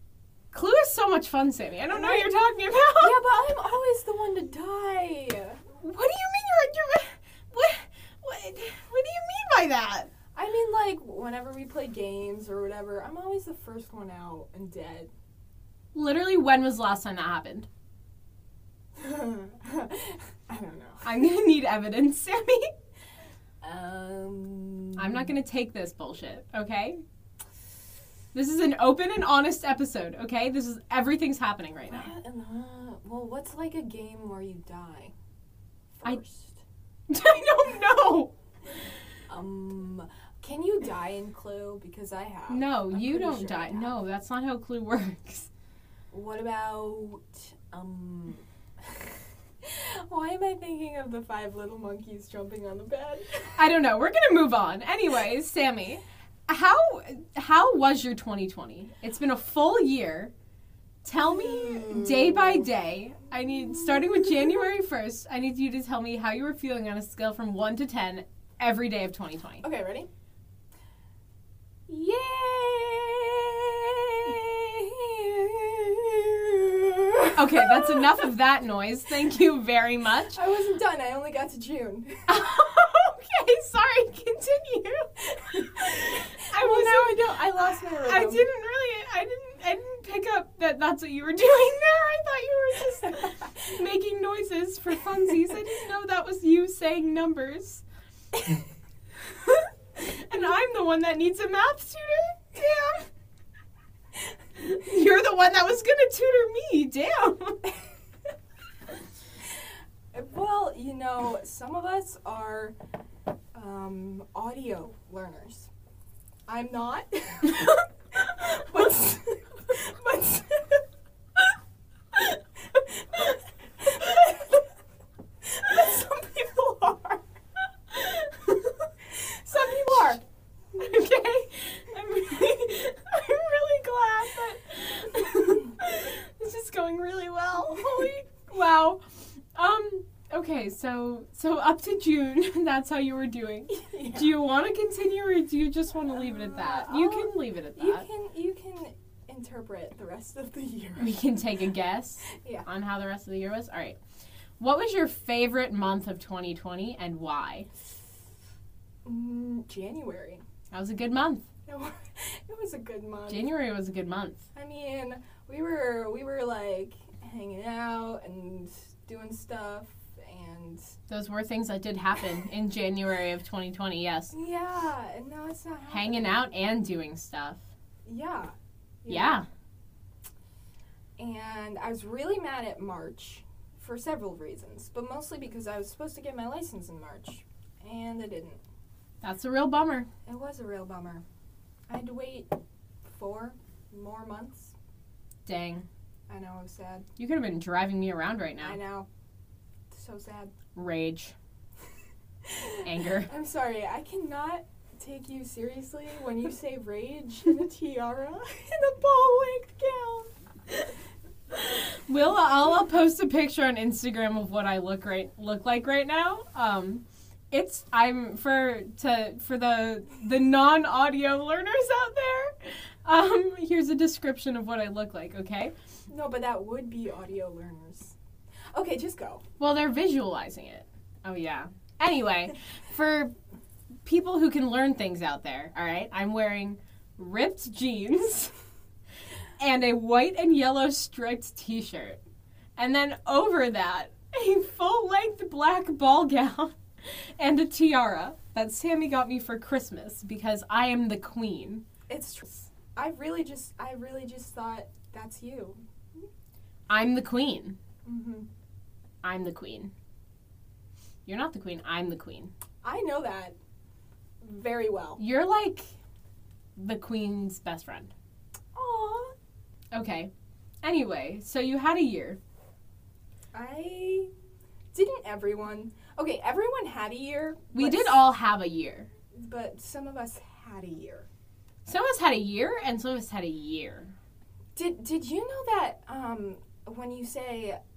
Clue is so much fun, Sammy. I don't know what you're talking about. Yeah, but I'm always the one to die. What do you mean you're you're what what what do you mean by that? I mean, like, whenever we play games or whatever, I'm always the first one out and dead. Literally, when was the last time that happened? I don't know. I'm gonna need evidence, Sammy. Um, I'm not gonna take this bullshit, okay? This is an open and honest episode, okay? This is everything's happening right now. What in the- uh, well, what's like a game where you die I- first? I don't know. Um, can you die in Clue? Because I have. No, I'm you pretty don't sure I die. have. No, that's not how Clue works. What about um? Why am I thinking of the five little monkeys jumping on the bed? I don't know. We're gonna move on. Anyways, Sammy, how how was your 2020? It's been a full year. Tell me day by day. I need starting with January 1st. I need you to tell me how you were feeling on a scale from one to ten every day of 2020. Okay, ready? Yay! Okay, that's enough of that noise. Thank you very much. I wasn't done. I only got to June. okay, sorry. Continue. I well, was now I don't. I lost my rhythm. I didn't really. I didn't. I didn't pick up that that's what you were doing there. I thought you were just making noises for funsies. I didn't know that was you saying numbers. and I'm the one that needs a math tutor. Damn. You're the one that was gonna tutor me. Damn. Well, you know, some of us are um, audio learners. I'm not. but, but, but some people are. some people are. okay. I'm really, I'm really glad that this is going really well. Holy wow. Um. Okay. So so up to June. That's how you were doing. Do you want to continue or do you just want to leave it at that? You can leave it at Uh, You that. can you can interpret the rest of the year. We can take a guess Yeah. on how the rest of the year was. All right. What was your favorite month of 2020 and why? Mm, January. That was a good month. It wa- it was a good month. January was a good month. I mean, we were we were like hanging out and doing stuff and Those were things that did happen in January of 2020, yes. yeah, and now it's not happening. Hanging out and doing stuff. Yeah. you Yeah. know? And I was really mad at March for several reasons, but mostly because I was supposed to get my license in March and I didn't. That's a real bummer. It was a real bummer. I had to wait four more months. Dang. I know, I was sad. You could have been driving me around right I now. know. So sad. Rage. Anger. I'm sorry, I cannot take you seriously when you say rage in a tiara and a ball wigged gown. Will I'll, I'll post a picture on Instagram of what I look right look like right now. Um it's I'm for to for the the non audio learners out there. Um here's a description of what I look like, okay? No, but that would be audio learners. Okay, just go. Well, they're visualizing it. Oh, yeah. Anyway, for people who can learn things out there, all right, I'm wearing ripped jeans and a white and yellow striped t shirt. And then over that, a full length black ball gown and a tiara that Sammy got me for Christmas because I am the queen. It's true. I really just, I really just thought that's you. I'm the queen. hmm I'm the queen. You're not the queen, I'm the queen. I know that very well. You're like the queen's best friend. Aw, Okay. Anyway, so you had a year. I didn't. Everyone. Okay, everyone had a year. We but did s- all have a year. but some of us had a year. Some of us had a year, and some of us had a year. Did Did you know that um, when you say